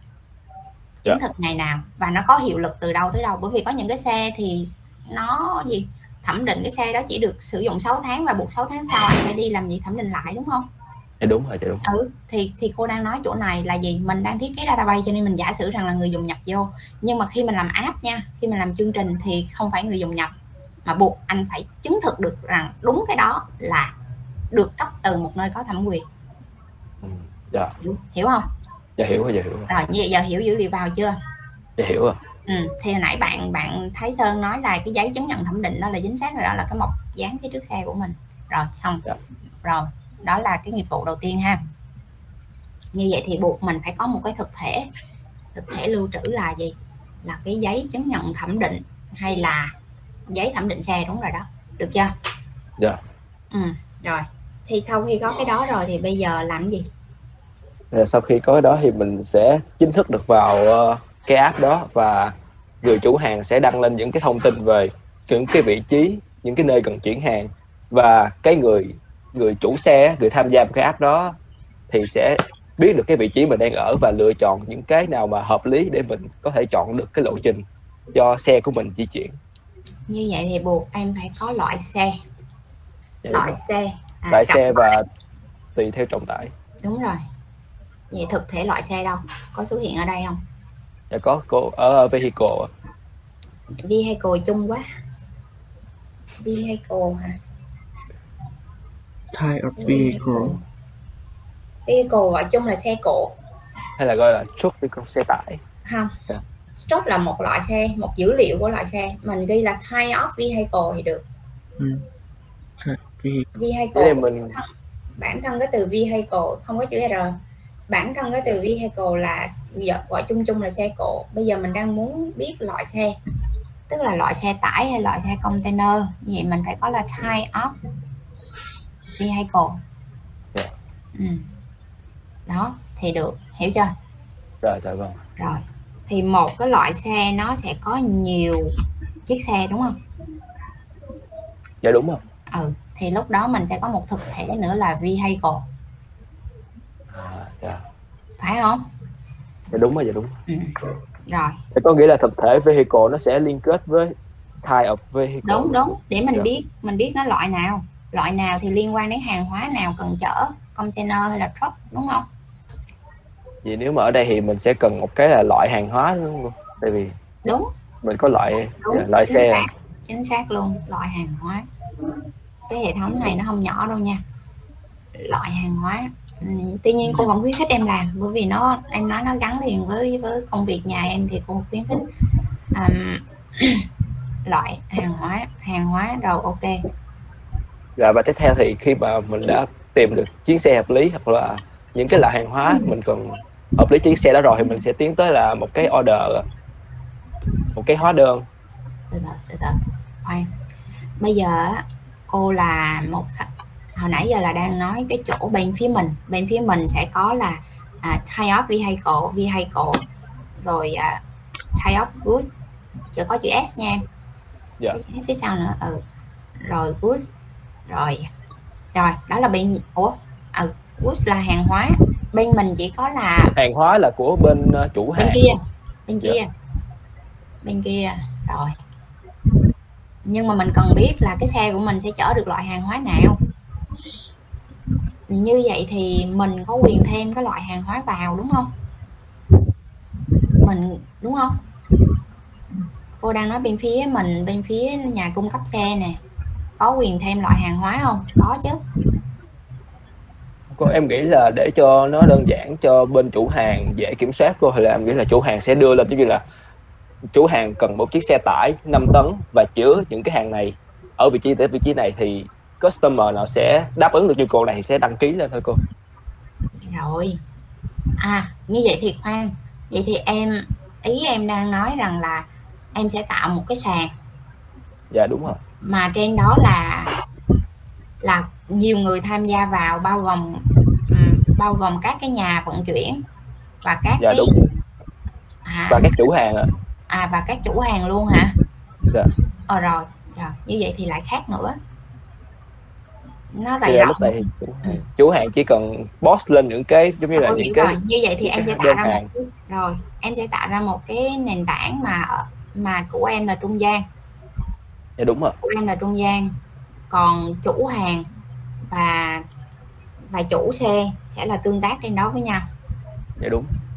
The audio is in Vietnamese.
Chứng Dạ. thực ngày nào. Và nó có hiệu lực từ đâu tới đâu. Bởi vì có những cái xe thì nó gì? Thẩm định cái xe đó chỉ được sử dụng 6 tháng và buộc 6 tháng sau anh phải đi làm gì thẩm định lại đúng không dạ đúng rồi dạ đúng. Ừ thì thì cô đang nói chỗ này là gì? Mình đang thiết kế database cho nên mình giả sử rằng là người dùng nhập vô. Nhưng mà khi mình làm app nha khi mình làm chương trình thì không phải người dùng nhập mà buộc anh phải chứng thực được rằng đúng cái đó là được cấp từ một nơi có thẩm quyền. Dạ. Hiểu, hiểu không? Dạ hiểu rồi dạ hiểu rồi. Rồi như vậy giờ hiểu dữ liệu vào chưa? Dạ hiểu rồi. Ừ. thì hồi nãy bạn bạn Thái Sơn nói là cái giấy chứng nhận thẩm định đó là chính xác rồi đó là cái mộc dán phía trước xe của mình. Rồi xong. Dạ. rồi đó là cái nghiệp vụ đầu tiên ha. Như vậy thì buộc mình phải có một cái thực thể. Thực thể lưu trữ là gì? Là cái giấy chứng nhận thẩm định hay là giấy thẩm định xe đúng rồi đó. Được chưa? Dạ. Ừ. rồi. Thì sau khi có cái đó rồi thì bây giờ làm gì? Rồi sau khi có cái đó thì mình sẽ chính thức được vào ờ, cái app đó và người chủ hàng sẽ đăng lên những cái thông tin về những cái vị trí những cái nơi cần chuyển hàng và cái người người chủ xe người tham gia vào cái app đó thì sẽ biết được cái vị trí mình đang ở và lựa chọn những cái nào mà hợp lý để mình có thể chọn được cái lộ trình cho xe của mình di chuyển. Như vậy thì buộc em phải có loại xe. Dạ, loại đúng xe. À, loại xe và tùy theo trọng tải. Đúng rồi. Vậy thực thể loại xe đâu? Có xuất hiện ở đây không? Dạ có. Có ở vehicle ạ. vehicle chung quá. Vehicle hả Type of vehicle. vehicle gọi chung là xe cộ. Hay là gọi là truck vehicle xe tải? Không. Dạ. stock là một loại xe một dữ liệu của loại xe. Mình ghi là type of vehicle thì được. Ừ. Vehicle. mình bản thân cái từ vehicle không có chữ r. Bản thân cái từ vehicle là giờ gọi chung chung là xe cộ. Bây giờ mình đang muốn biết loại xe. Tức là loại xe tải hay loại xe container. Như vậy mình phải có là type of vehicle Dạ. ừ. đó thì được. Hiểu chưa? Rồi dạ vâng. Rồi. Thì một cái loại xe nó sẽ có nhiều chiếc xe đúng không? Dạ đúng rồi. Ừ thì lúc đó mình sẽ có một thực thể nữa là vehicle. À, dạ. phải không? Dạ đúng rồi dạ đúng. Ừ. rồi. Thì có nghĩa là thực thể vehicle nó sẽ liên kết với type of vehicle. Đúng đúng. Để mình Dạ. biết mình biết nó loại nào loại nào thì liên quan đến hàng hóa nào cần chở? Container hay là truck đúng không? Vậy nếu mà ở đây thì mình sẽ cần một cái là loại hàng hóa đúng không tại vì đúng. mình có loại đúng dạ, loại chính xe. xác, chính xác luôn loại hàng hóa. Cái hệ thống này nó không nhỏ đâu nha. Loại hàng hóa. Ừ, tuy nhiên cô vẫn khuyến khích em làm bởi vì nó em nói nó gắn liền với với công việc nhà em thì cô khuyến khích. Ừm, loại hàng hóa hàng hóa rồi ok Rồi và tiếp theo thì khi mà mình đã tìm được chuyến xe hợp lý hoặc là những cái loại hàng hóa mình cần hợp lý chuyến xe đó rồi thì mình sẽ tiến tới là một cái order một cái hóa đơn. Từ từ từ từ. Khoan. Bây giờ cô là một hồi nãy giờ là đang nói cái chỗ bên phía mình. Bên phía mình sẽ có là à, type of vehicle vehicle. Rồi à, type of goods. Chưa có chữ S nha. Dạ. Phía sau nữa ừ. Rồi goods rồi. Rồi đó là bên ủa ừ, goods là hàng hóa. Bên mình chỉ có là hàng hóa là của bên ờ, chủ bên hàng. kia bên Dạ. kia. Bên kia rồi. Nhưng mà mình cần biết là cái xe của mình sẽ chở được loại hàng hóa nào. Như vậy thì mình có quyền thêm cái loại hàng hóa vào đúng không? Mình đúng không? Cô đang nói bên phía mình bên phía nhà cung cấp xe nè có quyền thêm loại hàng hóa không? Có chứ. Cô em nghĩ là để cho nó đơn giản cho bên chủ hàng dễ kiểm soát cô thì là em nghĩ là chủ hàng sẽ đưa lên giống như là chủ hàng cần một chiếc xe tải 5 tấn và chứa những cái hàng này ở vị trí tới vị trí này thì customer nào sẽ đáp ứng được nhu cầu này thì sẽ đăng ký lên thôi cô. Rồi. À như vậy thì khoan. Vậy thì em ý em đang nói rằng là em sẽ tạo một cái sàn. Dạ đúng rồi mà trên đó là là nhiều người tham gia vào bao gồm ừm, bao gồm các cái nhà vận chuyển và các dạ cái đúng. À, và các chủ hàng ạ. À và các chủ hàng luôn hả? Dạ. Ờ rồi rồi. Như vậy thì lại khác nữa. Nó lại là rộng lúc này chủ hàng, chủ hàng chỉ cần post lên những cái giống như là Cô những cái rồi. Như vậy thì em sẽ tạo ra một hàng. cái, rồi em sẽ tạo ra một cái nền tảng mà mà của em là trung gian dạ đúng rồi. Em là trung gian còn chủ hàng và và chủ xe sẽ là tương tác trên đó với nhau. Dạ đúng.